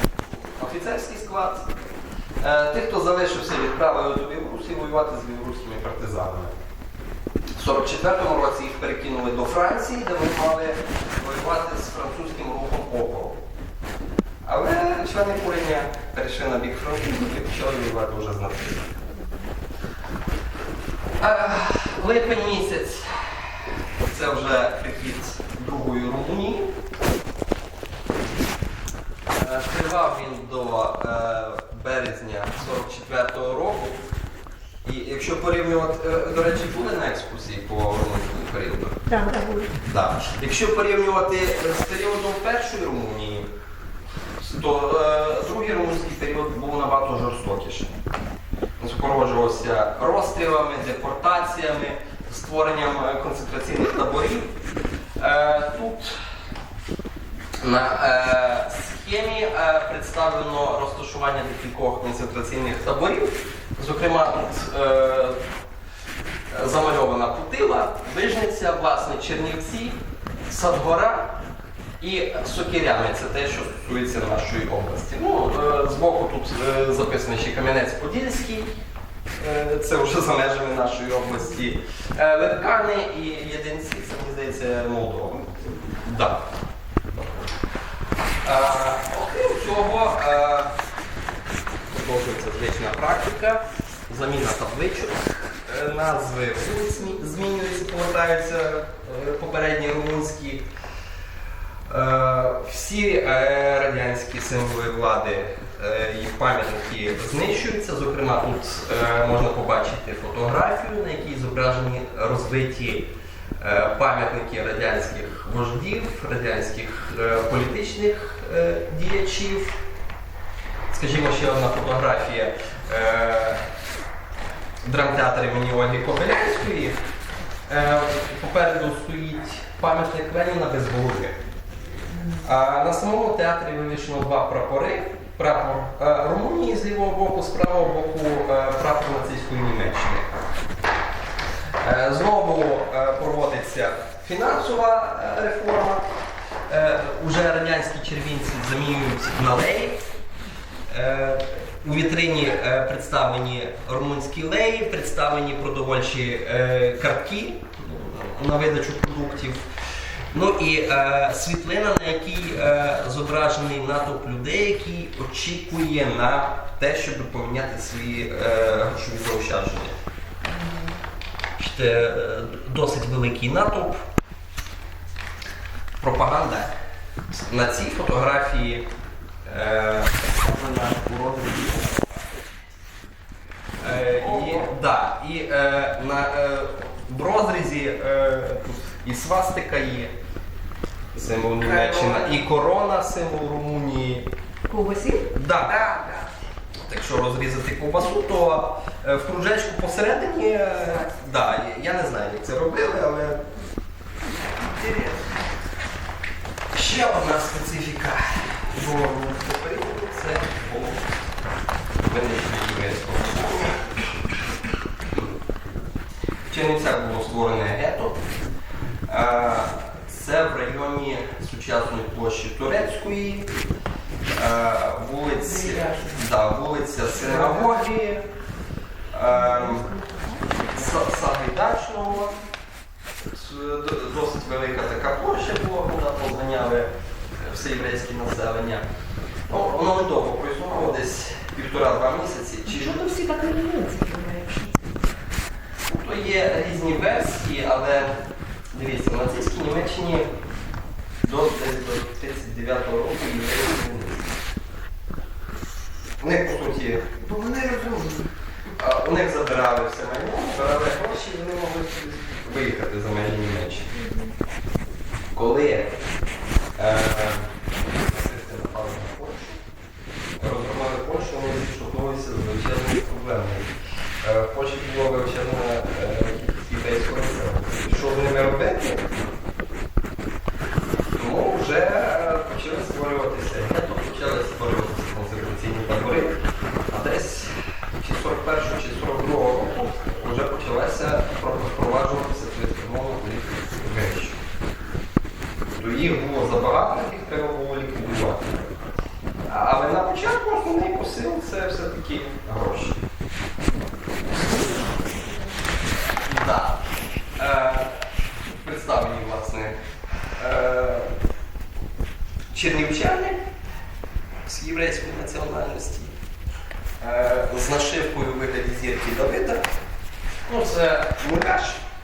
офіцерський склад. Тих, хто залишився, відправили до Білорусі воювати з білоруськими партизанами. В 44-му році їх перекинули до Франції, де вони мали воювати з французьким рухом опору. Але члени курення перейшли на бік французів і почали воювати вже з Липень місяць це вже прихід другої Румунії. Е, Тривав він до е, березня 44-го року. І якщо порівнювати, е, до речі, були на екскурсії по румунському періоду. Так, так. Так. Якщо порівнювати з періодом першої Румунії, то е, другий румунський період був набагато жорстокіший. Супроводжувався розстрілами, депортаціями, створенням е, концентраційних таборів. Е, тут на е, схемі е, представлено розташування декількох концентраційних таборів. Зокрема, е, замальована Путила, Вижниця, власне, Чернівці, Садгора і Сокиряни. Це те, що стосується нашої області. Ну, е, збоку тут е, записаний ще Кам'янець-Подільський. Е, Це вже за межами нашої області. Е, Лепкани і Єдинці, це мені здається, Молдова. Да. Е, Окрім цього, продовжується звична практика, заміна табличок, е, назви вулиць змінюються, повертаються е, попередні румунські. Е, Всі радянські символи влади і пам'ятники знищуються. Зокрема, тут можна побачити фотографію, на якій зображені розбиті пам'ятники радянських вождів, радянських політичних діячів. Скажімо, ще одна фотографія е, драмтеатр імені Ольги Кобилянської. Е, попереду стоїть пам'ятник Леніна без голови. На самому театрі вивішено два прапори. Прапор е, Румунії з лівого боку, з правого боку е, прапор нацистської Німеччини. Знову проводиться фінансова реформа. Уже радянські червінці замінюють на леї. У вітрині е, представлені румунські леї, представлені продовольчі е, картки на видачу продуктів. Ну і е, світлина, на якій е, зображений натовп людей, який очікує на те, щоб поміняти свої е, заощадження. Бачите, е, досить великий натовп. Пропаганда. На цій фотографії е, вона у розрізі. Е, і, да, і е, на, е, в розрізі е, і свастика є, символ Німеччини, і корона, символ Румунії. Ковбасі? Да. Якщо розрізати ковбасу, то е, в кружечку посередині, е, да, я не знаю, як це робили, але ще одна специфіка дворового періоду це було винищення єврейського населення. В Чернівцях було створене гетто. Е, Це в районі сучасної площі Турецької, е, да, вулиця Синагоги, е, Сагайдачного. Досить велика така площа була, куди позганяли все єврейське населення. Ну, воно недовго проіснувало, десь півтора-два місяці. Чи то всі так не є різні версії, але дивіться, в нацистській Німеччині до, десь до 39-го року євреї. У них, по суті, розумні. у них забирали все майно, забирали гроші, і вони могли виїхати за межі Німеччини. Коли е, нацисти напали на Польщу, розгромили Польщу, вони зіштовхнулися з величезною проблемою. Е, В Польщі була величезна Робити? Тому вже е, почали створюватися гетто, почали створюватися консерваційні табори, а десь чи 41 чи 42 року вже почалася про- впроваджуватися цілеспрямована політика. Тобто їх було забагато, їх треба було ліквідувати. А- Але на початку основний посил це все-таки гроші. Да. Е, представлені, власне, е, чернівчани з єврейської національності е, з нашивкою у вигляді зірки Давида. Ну, це муляж.